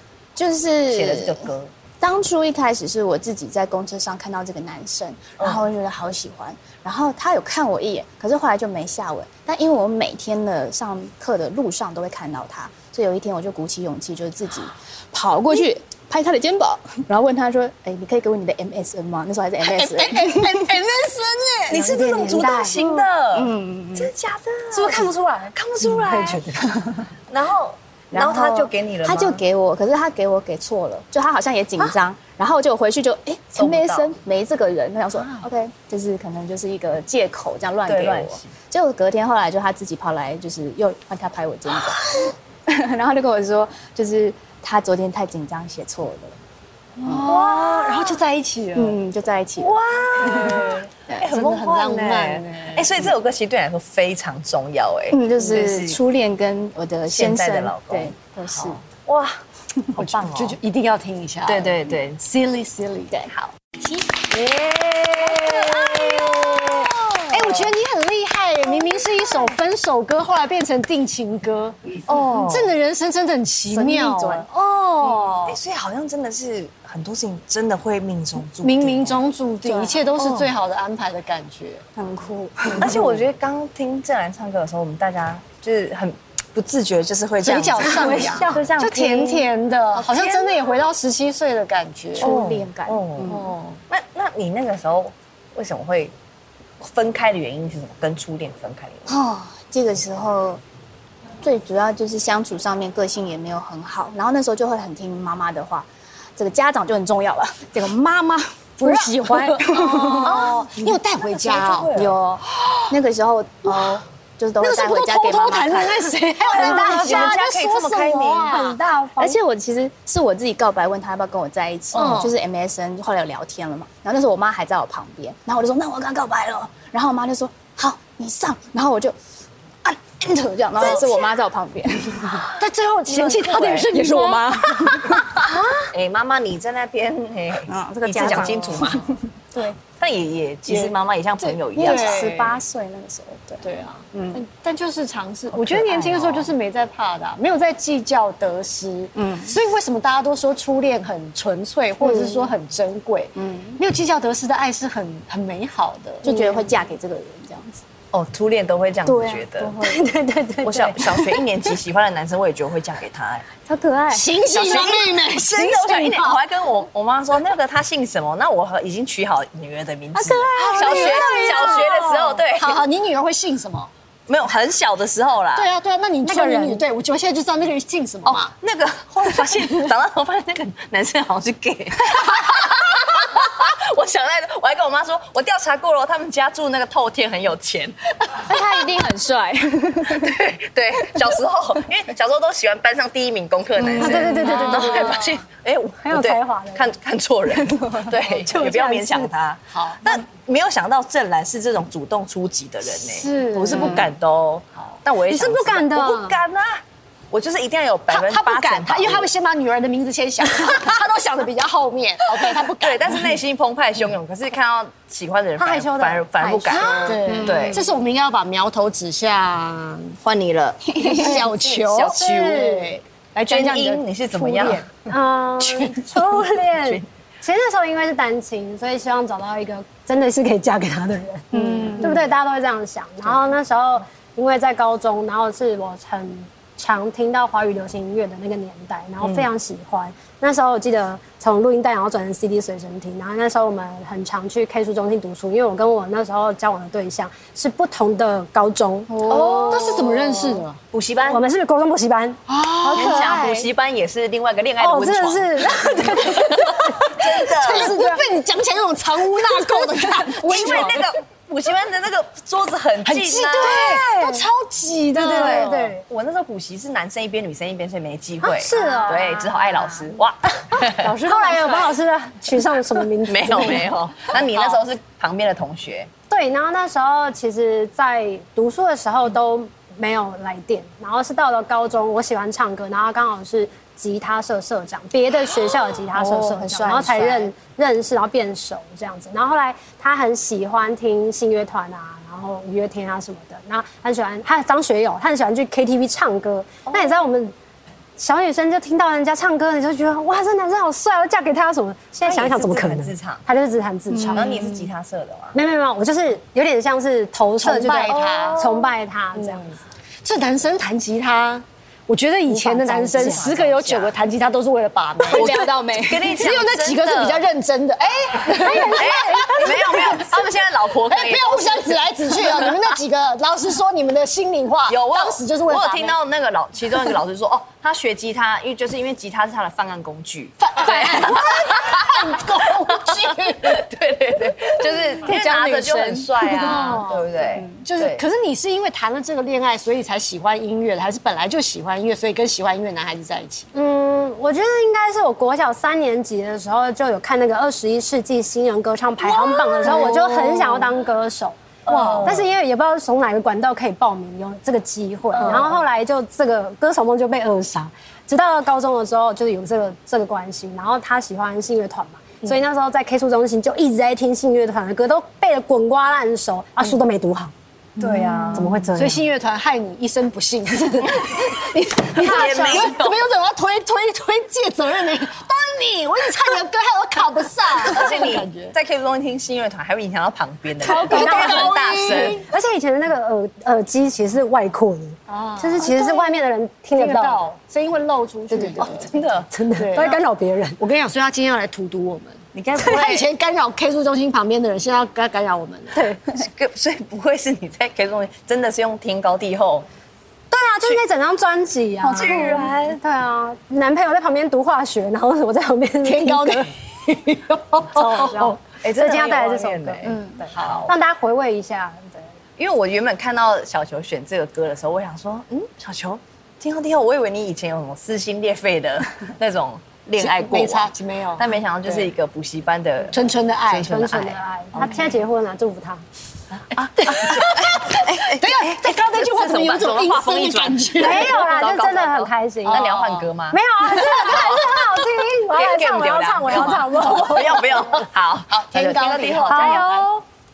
就是写的这个歌，当初一开始是我自己在公车上看到这个男生，然后我就觉得好喜欢，然后他有看我一眼，可是后来就没下文。但因为我每天的上课的路上都会看到他，所以有一天我就鼓起勇气，就是自己跑过去拍他的肩膀，然后问他说：“哎、你可以给我你的 MSN 吗？”那时候还是 MSN，哎你是这种主动型的，嗯，真的假的？是不是看不出嗯来？看不出来？然后，然后他就给你了吗，他就给我，可是他给我给错了，就他好像也紧张，然后我就回去就哎搜啊不到啊 MSN 没这个人，他想说、OK，就是可能就是一个借口这样乱对给我乱写，结果隔天后来就他自己跑来就是又换他拍我肩膀， 然后他就跟我说就是他昨天太紧张写错了，哇，然后就在一起了。嗯，就在一起了。 哎很梦幻呢。哎，所以这首歌其实对你来说非常重要，哎，嗯，就就是是初恋跟我的先现在的生老，公对，都是哇，好棒哦！就就一定要听一下。对对对， ，silly silly。对，好，耶！哎，我觉得你很厉害耶，明明是一首分手歌，后来变成定情歌，哦，这你的人生真的很奇妙神秘哎转哦哎，。所以好像真的是很多事情真的会命中注定，冥冥。中注定，一切都是最好的安排的感觉。很酷。而且我觉得刚听郑然唱歌的时候，我们大家就是很不自觉，就是会这嘴样子哦角上扬，就这样就哦甜甜的，好像真的也回到十七岁的感觉。初恋感哦，哦，那那你那个时候为什么会分开的原因是什么？跟初恋分开的原因？哦，这个时候最主要就是相处上面个性也没有很好，然后那时候就会很听妈妈的话，这个家长就很重要了。这个妈妈不喜欢，哦，你有带回家哦？有那个时候哦，就是都那会个时带候回不都家给偷妈偷妈谈恋看。爱，谁还有人大家家你们家可以这么开明很大而且我其实是我自己告白，问他要不要跟我在一起，嗯就是 MSN 后来有聊天了嘛。然后那时候我妈还在我旁边，然后我就说那我要跟他告白 了，然后我妈就说好，你上，然后我就 按 enter 这样，然后是我妈在我旁边，但最后嫌弃他的人是你是我妈。哎，妈妈你在那边哎啊，这个你自家己长讲哦清楚嘛。 对，但也也其实妈妈也像朋友一对样啊，十八岁那个时候，对，对啊，嗯，但就是尝试。我觉得年轻的时候就是没在怕的啊、没有在计较得失。嗯，所以为什么大家都说初恋很纯粹，或者是说很珍贵？嗯，没有计较得失的爱是很很美好的。就觉得会嫁给这个人这样子。哦，初恋都会这样子觉啊都啊得。会， 对对对，我小小学一年级喜欢的男生，我也觉得会嫁给他、 哎，超可爱。醒醒吧，妹妹，醒真的，我小一醒年，我还跟我我妈说，那个他姓什么？那我已啊哦经取好女儿的名字。小学小学的时候，对，好好，你女儿会姓什么？没有很小的时候啦。对啊，对啊，那你那作个为人女对，我就现在就知道那个人姓什么哦嘛。，那个后来发 现，长大后发现那个男生好像是 gay。我想来，我还跟我妈说，我调查过了，他们家住那个透天很有钱。那哎他一定很帅，对对，小时候因为小时候都喜欢班上第一名功课的男生，嗯对对对对对然后还发现，哎，我很有不对才华的看看错人，对，也不要勉强他。好，但没有想到郑兰是这种主动出击的人呢，是我是不敢的哦。但我也你是想知不敢的我不敢啊，我就是一定要有百他分之他八不敢，他因为他会先把女儿的名字先想， 他都想的比较后面。OK，他不敢。对，但是内心澎湃汹涌，可是看到喜欢的人，他反而害羞的反而反而不敢。嗯对对这是我们应该要把苗头指向换你了， 小球，小球对来讲娟讲你的英，你是怎么样？嗯，初恋。其实那时候因为是单亲，所以希望找到一个真的是可以嫁给他的人，嗯，对不对？大家都会这样想。然后那时候因为在高中，然后是我很常听到华语流行音乐的那个年代，然后非常喜欢。那时候我记得从录音带然后转成 CD 随身听，然后那时候我们很常去 K 书中心读书，因为我跟我那时候交往的对象是不同的高中， 哦，那是怎么认识的？补习班我，们是高中补习班，我跟你讲，补习班也是另外一个恋爱的哦，温真的床，是， 对对对 真的，是被你讲起来那种藏污纳垢的感觉，因为那个补习班的那个桌子很很近挤，啊。对，都超挤的，对对对，我那时候补习是男生一边，女生一边，所以没机会。啊是哦啊对，只好爱老师。 哇，老师后来有把老师的取上什么名字？没有没哦有。那你那时候是旁边的同学，对，然后那时候其实，在读书的时候嗯都没有来电，然后是到了高中，我喜欢唱歌，然后刚好是吉他社社长，别的学校的吉他社社哦长，很帅然后才很帅认认识，然后变熟这样子。然后后来他很喜欢听信乐团啊，然后五月天啊什么的，然后他很喜欢他张学友，他很喜欢去 KTV 唱歌。哦那你知道我们？小女生就听到人家唱歌，你就觉得哇，这男生好帅，我嫁给他什么？现在想一想，怎么可他也能？是自弹自唱他就是自弹自唱。然后你也是吉他社的嘛？没有没有没有，我就是有点像是投射，崇拜就觉得他嗯哦崇拜他这样子。这男生弹吉他，我觉得以前的男生无法招架十个有九个弹吉他都是为了把 妹，撩到没？跟你讲，只有那几个是比较认真的。哎，哎没有没有，他们现在老婆可哎，以不要互相指来指去 哦！你们那几个，老实说，你们的心里话，有，我有当时就是为了欸我有把妹听到那个老其中一个老师说，哦， 他学吉他，因为就是因为吉他是他的犯案工具。犯犯案工具， 对对对，就是因为拿着就很帅啊，对不对？就是。可是你是因为谈了这个恋爱，所以才喜欢音乐的，还是本来就喜欢音乐，所以跟喜欢音乐男孩子在一起？嗯，我觉得应该是我国小三年级的时候就有看那个二十一世纪新人歌唱排行榜的时候，我就很想要当歌手。哇！但是因为也不知道从哪个管道可以报名有这个机会，嗯然后后来就这个歌手梦就被扼杀。直到高中的时候，就是有这个这个关系，然后他喜欢信乐团嘛，嗯所以那时候在 K 书中心就一直在听信乐团的歌，都背得滚瓜烂熟，啊，书都没读好，对啊，怎么会这样？所以信乐团害你一生不幸， 是不是你你怎么也没有怎么有种要推推推卸责任呢？都是你，我一直唱你的歌，害我考不上，而且你在 K 中心听新乐团，还会影响到旁边的人，超因尴为尬他们很大声。而且以前的那个耳耳机其实是外扩的，就是其实是外面的人听得到，，声音会漏出去。啊对对对， 真的，真的都会干扰别人。我跟你讲，所以他今天要来荼毒我们。你该不 他以会，前干扰 K 书中心旁边的人，现在要干干扰我们了。对 所以不会是你在 K 中心真的是用天高地厚，对啊，就是那整张专辑啊，居然对啊，男朋友在旁边读化学，然后我在旁边天听高地歌，超好笑。哎，所真的以今天要很有带来这首画面歌呢，嗯，好。让大家回味一下。对因为我原本看到小球选这个歌的时候，我想说，嗯，小球，听到听后，我以为你以前有什么撕心裂肺的那种恋爱过没差往，，没有，但没想到就是一个补习班的纯纯的爱。纯纯纯的爱，啊他现在结婚了，祝福他。等一下，在刚刚那句话怎么有种阴森的感觉？没有啦，糟就糕真的糟很糕开心。那你要换歌吗？没有啊，这个歌还是很好听。我要来唱，我要唱，我要唱，我 要唱不用不用，好好，天高地厚加油！好哦哟。